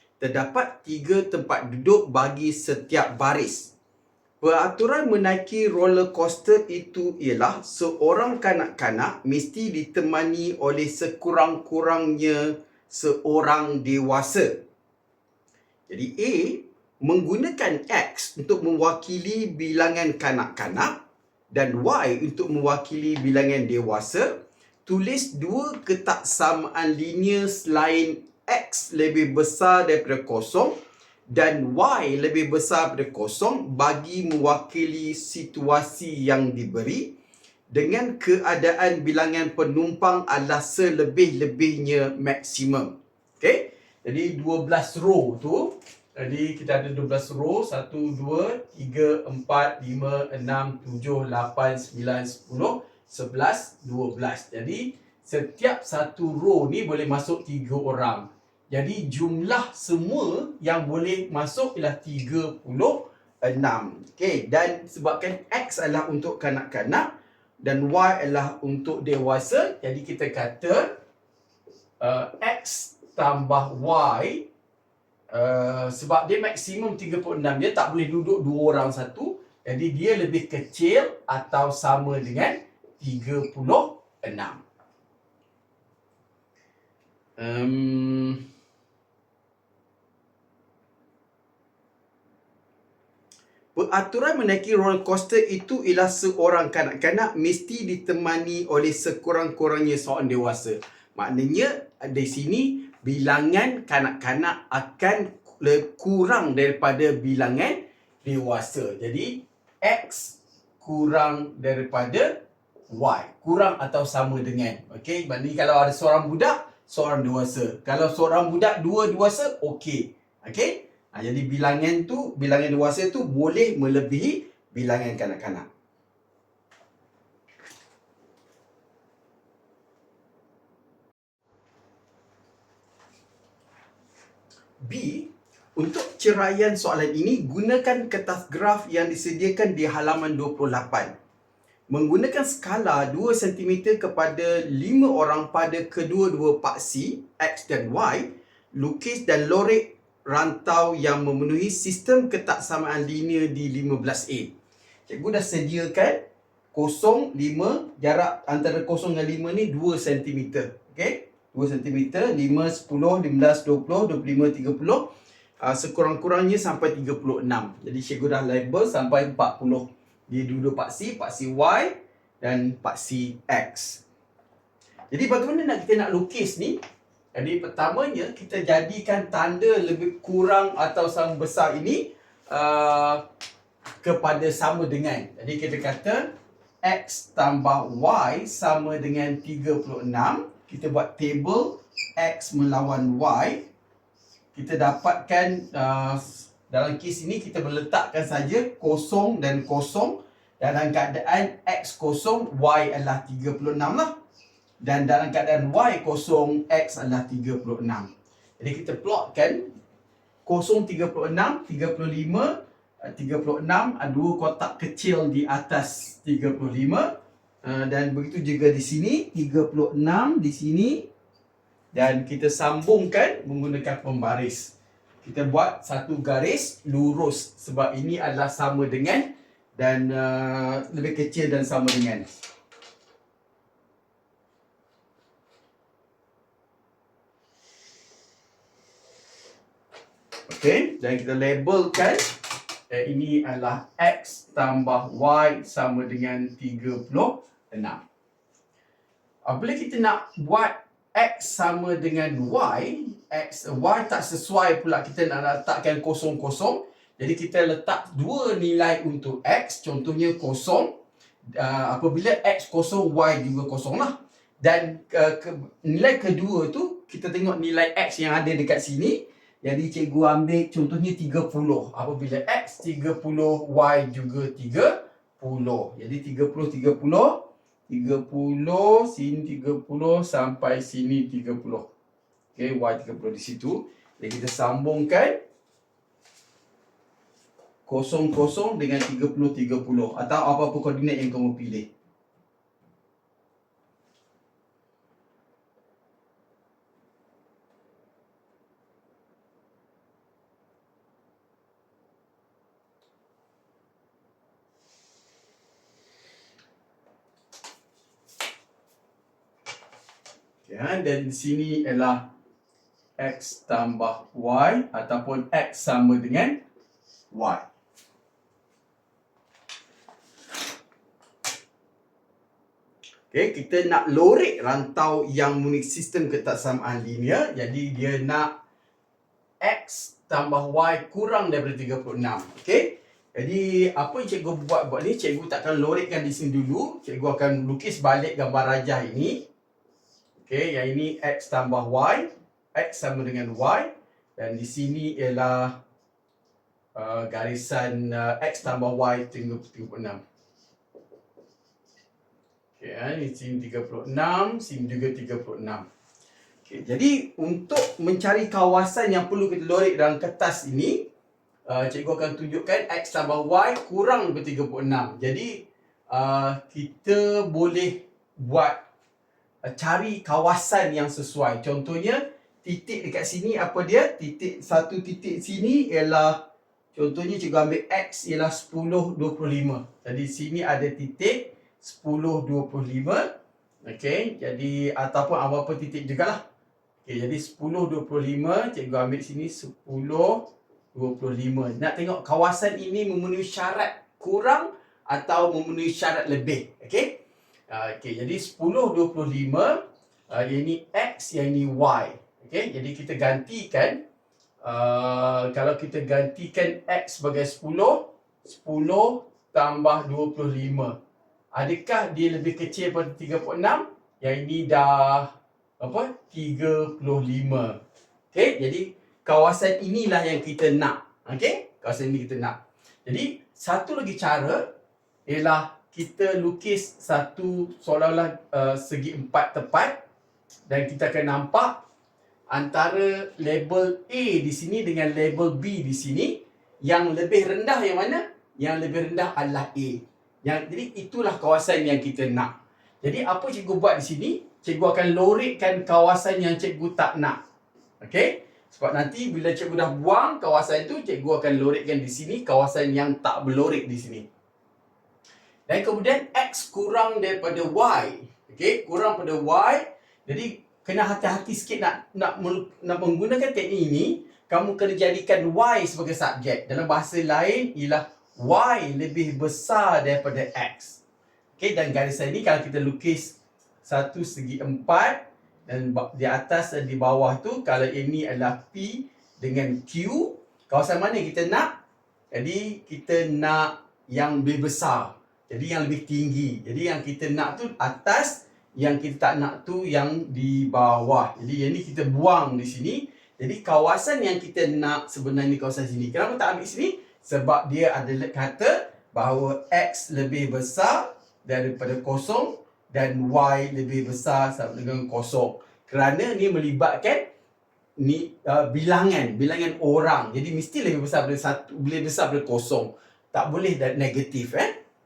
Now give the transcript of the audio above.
Terdapat 3 tempat duduk bagi setiap baris. Peraturan menaiki roller coaster itu ialah seorang kanak-kanak mesti ditemani oleh sekurang-kurangnya seorang dewasa. Jadi A menggunakan X untuk mewakili bilangan kanak-kanak dan Y untuk mewakili bilangan dewasa, tulis dua ketaksamaan linear selain X lebih besar daripada kosong dan Y lebih besar daripada kosong bagi mewakili situasi yang diberi dengan keadaan bilangan penumpang adalah selebih-lebihnya maksimum. Okey? Jadi 12 row tu jadi kita ada 12 row 1 2 3 4 5 6 7 8 9 10 11 12. Jadi setiap satu row ni boleh masuk 3 orang. Jadi jumlah semua yang boleh masuk ialah 36. Okey dan sebabkan X adalah untuk kanak-kanak dan Y adalah untuk dewasa jadi kita kata uh, X tambah Y Uh, sebab dia maksimum 36 dia tak boleh duduk dua orang satu. Jadi dia lebih kecil atau sama dengan 36 um, Peraturan menaiki roller coaster itu ialah seorang kanak-kanak mesti ditemani oleh sekurang-kurangnya seorang dewasa. Maknanya di sini bilangan kanak-kanak akan kurang daripada bilangan dewasa. Jadi X kurang daripada Y. Kurang atau sama dengan. Okey, maknanya kalau ada seorang budak, seorang dewasa. Kalau seorang budak, dua dewasa, okey. Okey? Ha, jadi bilangan tu, bilangan dewasa tu boleh melebihi bilangan kanak-kanak. B, untuk ceraian soalan ini, gunakan kertas graf yang disediakan di halaman 28. Menggunakan skala 2 cm kepada 5 orang pada kedua-dua paksi, X dan Y, lukis dan lorek rantau yang memenuhi sistem ketaksamaan linear di 15A. Cikgu dah sediakan 0, 5, jarak antara 0 dan 5 ni 2 cm. Okay? 2 cm, 5, 10, 15, 20, 25, 30. Uh, sekurang-kurangnya sampai 36. Jadi cikgu dah label sampai 40. Dia dua paksi, paksi Y dan paksi X. Jadi bagaimana nak kita nak lukis ni? Jadi pertamanya kita jadikan tanda lebih kurang atau sama besar ini uh, kepada sama dengan. Jadi kita kata X tambah Y sama dengan 36 kita buat table X melawan Y. Kita dapatkan uh, dalam kes ini kita meletakkan saja kosong dan kosong. Dalam keadaan X kosong Y adalah 36 lah. Dan dalam keadaan Y kosong X adalah 36 jadi kita plotkan kosong 36 35 36 ada dua kotak kecil di atas 35 Ah, dan begitu juga di sini 36 di sini dan kita sambungkan menggunakan pembaris. Kita buat satu garis lurus sebab ini adalah sama dengan dan uh, lebih kecil dan sama dengan. Okey, dan kita labelkan eh, ini adalah X tambah Y sama dengan 36. 6. Apabila kita nak buat X sama dengan Y, X, Y tak sesuai pula kita nak letakkan kosong-kosong. Jadi kita letak dua nilai untuk X, contohnya kosong. Uh, apabila X kosong, Y juga kosong lah. Dan uh, ke, nilai kedua tu, kita tengok nilai X yang ada dekat sini. Jadi cikgu ambil contohnya 30. Apabila X 30, Y juga 30. Jadi 30, 30. 30 sini 30 sampai sini 30. Okey, y 30 di situ. Jadi kita sambungkan 00 dengan 30-30 atau apa-apa koordinat yang kamu pilih. Ya, dan di sini ialah x tambah y ataupun x sama dengan y. Okay, kita nak lorek rantau yang mempunyai sistem ketaksamaan linear. Jadi dia nak x tambah y kurang daripada 36. Okay. Jadi apa yang cikgu buat buat ni, cikgu takkan lorekkan di sini dulu. Cikgu akan lukis balik gambar rajah ini. Okay, yang ini x tambah y. X sama dengan y. Dan di sini ialah uh, garisan uh, x tambah y tinggal 36. Okay, eh, ini sini 36, sini juga 36. Okay, jadi untuk mencari kawasan yang perlu kita lorek dalam kertas ini, uh, cikgu akan tunjukkan x tambah y kurang daripada 36. Jadi uh, kita boleh buat cari kawasan yang sesuai. Contohnya titik dekat sini apa dia? Titik satu titik sini ialah contohnya cikgu ambil x ialah 10 25. Jadi sini ada titik 10.25 Okey, jadi ataupun apa-apa titik jugalah. Okey, jadi 10.25 cikgu ambil sini 10.25. Nak tengok kawasan ini memenuhi syarat kurang atau memenuhi syarat lebih. Okey. Uh, Okey, jadi 10.25 uh, yang ini x, yang ini y. Okey, jadi kita gantikan uh, kalau kita gantikan x sebagai 10, 10 tambah 25 adakah dia lebih kecil daripada 36 yang ini dah apa 35 okey jadi kawasan inilah yang kita nak. Okey kawasan ini kita nak. Jadi satu lagi cara ialah kita lukis satu seolah-olah uh, segi empat tepat dan kita akan nampak antara label A di sini dengan label B di sini yang lebih rendah yang mana yang lebih rendah adalah A yang jadi itulah kawasan yang kita nak. Jadi apa cikgu buat di sini? Cikgu akan lorekkan kawasan yang cikgu tak nak. Okey? Sebab nanti bila cikgu dah buang kawasan itu, cikgu akan lorekkan di sini kawasan yang tak berlorek di sini. Dan kemudian X kurang daripada Y. Okey, kurang pada Y. Jadi kena hati-hati sikit nak nak nak menggunakan teknik ini, kamu kena jadikan Y sebagai subjek. Dalam bahasa lain ialah Y lebih besar daripada X. Okay, dan garisan ini kalau kita lukis satu segi empat dan di atas dan di bawah tu kalau ini adalah P dengan Q, kawasan mana kita nak? Jadi kita nak yang lebih besar. Jadi yang lebih tinggi. Jadi yang kita nak tu atas, yang kita tak nak tu yang di bawah. Jadi yang ni kita buang di sini. Jadi kawasan yang kita nak sebenarnya kawasan sini. Kenapa tak ambil sini? sebab dia ada kata bahawa X lebih besar daripada kosong dan Y lebih besar sama dengan kosong. Kerana ni melibatkan ni uh, bilangan, bilangan orang. Jadi mesti lebih besar daripada satu, lebih besar daripada kosong. Tak boleh negatif eh.